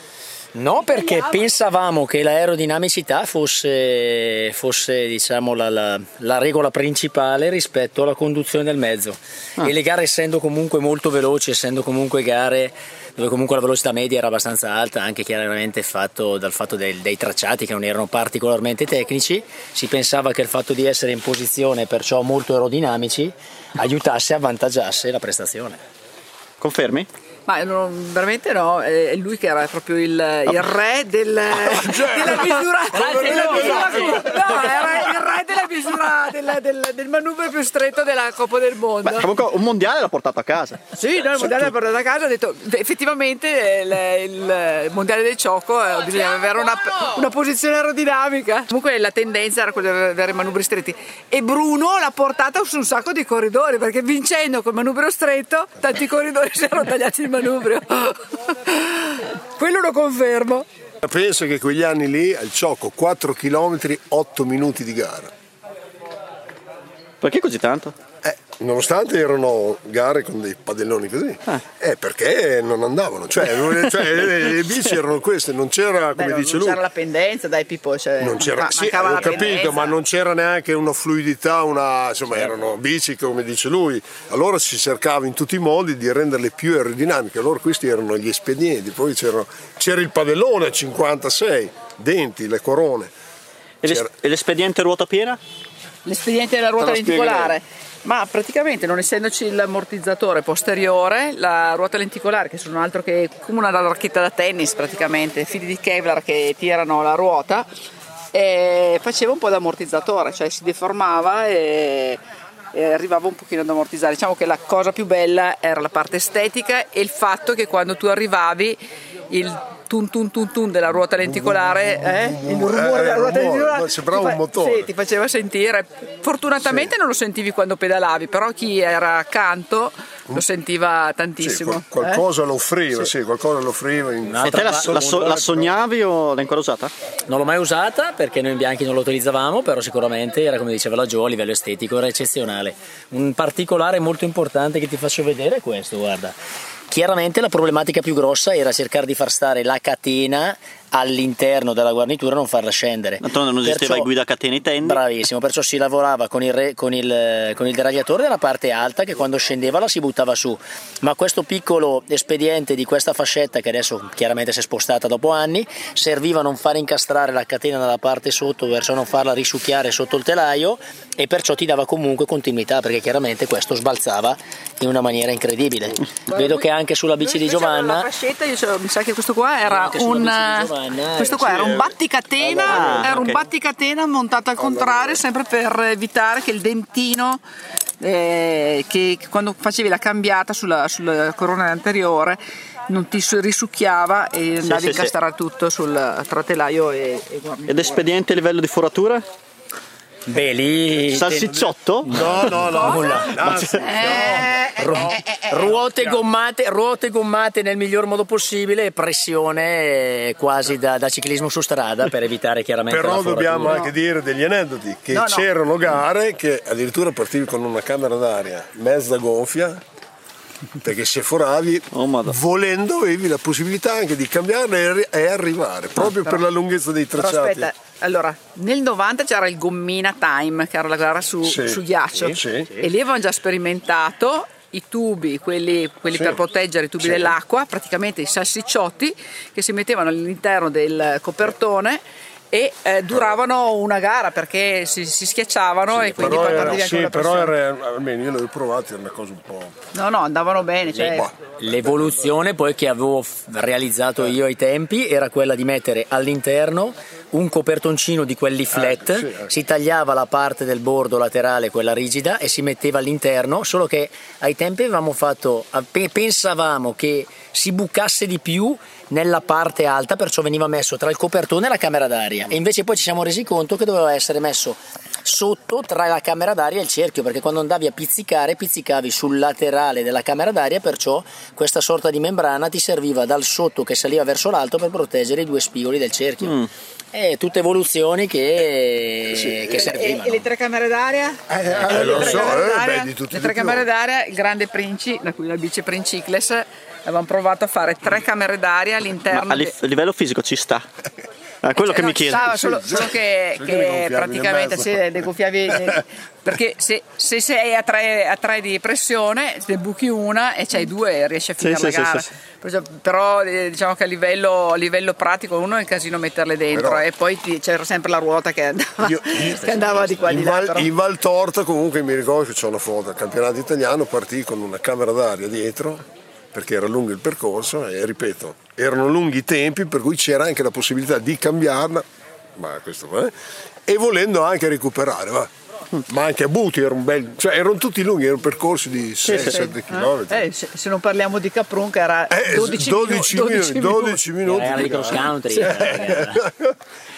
No, perché pensavamo che l'aerodinamicità fosse, fosse diciamo, la, la- la regola principale rispetto alla conduzione del mezzo. E le gare essendo comunque molto veloci, essendo comunque gare dove comunque la velocità media era abbastanza alta, anche chiaramente fatto dal fatto del- dei tracciati che non erano particolarmente tecnici, si pensava che il fatto di essere in posizione perciò molto aerodinamici aiutasse, avvantaggiasse la prestazione. Confermi? Ma no, veramente no, è lui che era proprio il, il re del, della misura. Grazie, della no, misura- grazie. no, era il re misura del, del, del manubrio più stretto della Coppa del Mondo. Beh, comunque un mondiale l'ha portato a casa. Sì, noi il mondiale l'ha portato a casa ha detto effettivamente il, il mondiale del ciocco eh, bisognava avere una, una posizione aerodinamica. Comunque la tendenza era quella di avere manubri stretti e Bruno l'ha portata su un sacco di corridori perché vincendo col manubrio stretto tanti corridori si erano tagliati il manubrio. Quello lo confermo. Penso che quegli anni lì al Ciocco 4 km 8 minuti di gara. Perché così tanto? Eh, nonostante erano gare con dei padelloni così, eh, perché non andavano, cioè, cioè, le, le bici erano queste, non c'era, come Beh, non, dice non lui, c'era la pendenza, dai Pippo. Cioè, non c'era, ma- sì, ho capito, pendenza. ma non c'era neanche una fluidità, una, insomma erano bici come dice lui, allora si cercava in tutti i modi di renderle più aerodinamiche, allora questi erano gli espedienti, poi c'era, c'era il padellone a 56, denti, le corone. E, l'es- e l'espediente ruota piena? L'espediente della ruota lenticolare. Ma praticamente non essendoci l'ammortizzatore posteriore, la ruota lenticolare, che sono altro che come una racchetta da tennis praticamente, fili di Kevlar che tirano la ruota, e faceva un po' da ammortizzatore, cioè si deformava e, e arrivava un pochino ad ammortizzare. Diciamo che la cosa più bella era la parte estetica e il fatto che quando tu arrivavi il tun tun tun tun della ruota lenticolare, eh? il rumore Eh, della ruota rumore, lenticolare ma sembrava un motore. sì, ti faceva sentire. Fortunatamente non lo sentivi quando pedalavi, però chi era accanto lo sentiva Sì, tantissimo. qual- qualcosa eh? lo offriva, sì. qualcosa lo offriva. In... E te la, la so- la sognavi o l'hai ancora usata? Non l'ho mai usata perché noi in bianchi non lo utilizzavamo, però sicuramente era come diceva la Gio a livello estetico, era eccezionale. Un particolare molto importante che ti faccio vedere è questo, guarda. Chiaramente la problematica più grossa era cercare di far stare la catena all'interno della guarnitura e non farla scendere. D'altronde non esisteva Perciò- il guida catena i tendi. Bravissimo, perciò si lavorava con il, re- con, il, con il deragliatore della parte alta che quando scendeva la si buttava su, ma questo piccolo espediente di questa fascetta che adesso chiaramente si è spostata dopo anni serviva a non far incastrare la catena dalla parte sotto verso non farla risucchiare sotto il telaio e perciò ti dava comunque continuità perché chiaramente questo sbalzava in una maniera incredibile. Vedo che anche sulla bici di Giovanna La fascetta, io so- mi sa che questo qua era un. Questo qua sì, era un eh. batticatena, Ah, era un batticatena montato al contrario, sempre per evitare che il dentino. eh, che quando facevi la cambiata sulla, sulla corona anteriore non ti su- risucchiava e andavi sì, a incastrare tutto sul tratelaio e, e. Ed espediente a livello di foratura? Beh, lì Salsicciotto? No, no, no. Nulla. Anzi, Eh, Ru- ruote, gommate, ruote gommate nel miglior modo possibile e pressione eh, quasi da, da ciclismo su strada per evitare chiaramente Però dobbiamo anche dire degli aneddoti, che No, no. c'erano gare che addirittura partivi con una camera d'aria mezza gonfia, perché se foravi, Oh, volendo avevi la possibilità anche di cambiarla e, arri- arrivare, proprio per la lunghezza dei Però tracciati. aspetta, allora, nel 90 c'era il Gommina Time, che era la gara su, Sì, su ghiaccio, sì, sì. e lì avevano già sperimentato i tubi, quelli, quelli Sì. per proteggere i tubi Sì. dell'acqua, praticamente i salsicciotti che si mettevano all'interno del copertone e eh, duravano una gara perché si, si schiacciavano e quindi però poi era, sì, la però era, almeno io l'avevo provato, era una cosa un po'. No, no, andavano bene. Cioè, Boh. L'evoluzione poi che avevo realizzato io ai tempi era quella di mettere all'interno un copertoncino di quelli flat, sì, ecco. si tagliava la parte del bordo laterale, quella rigida, e si metteva all'interno, solo che ai tempi avevamo fatto, pe- pensavamo che si bucasse di più nella parte alta, perciò veniva messo tra il copertone e la camera d'aria, e invece poi ci siamo resi conto che doveva essere messo sotto tra la camera d'aria e il cerchio, perché quando andavi a pizzicare, pizzicavi sul laterale della camera d'aria, perciò questa sorta di membrana ti serviva dal sotto che saliva verso l'alto per proteggere i due spigoli del cerchio. E Eh, tutte evoluzioni che, che E, servivano. e le tre camere d'aria? Eh, lo le tre so, eh, beh, di tutti le di tre più. camere d'aria, il grande Princi, da cui la bici Princicles, avevamo provato a fare tre camere d'aria Ma all'interno a, li- di- a livello fisico ci sta. È quello che Eh, no, mi chiedo. stava solo, Sì, solo sì. che, Perché che praticamente sì, le gonfiavi perché se, se sei a 3, a tre di pressione te buchi una e c'hai due e riesci a Sì, finire sì, la sì, gara sì, sì. Però eh, diciamo che a livello, a livello pratico uno è un casino metterle dentro Però- e poi ti- c'era sempre la ruota che andava, Io- che andava di qua e di là Val, in Val Torta comunque mi ricordo che c'è una foto, al campionato italiano partì con una camera d'aria dietro perché era lungo il percorso e ripeto, erano lunghi i tempi per cui c'era anche la possibilità di cambiarla, ma questo eh, e volendo anche recuperare. va. Ma anche a Buti era un bel, cioè erano tutti lunghi, erano percorsi di 6-7 km. Eh, se, se non parliamo di Caprun che era Eh, 12, 12 minu- minuti, 12 minuti. Era di di cross country. eh,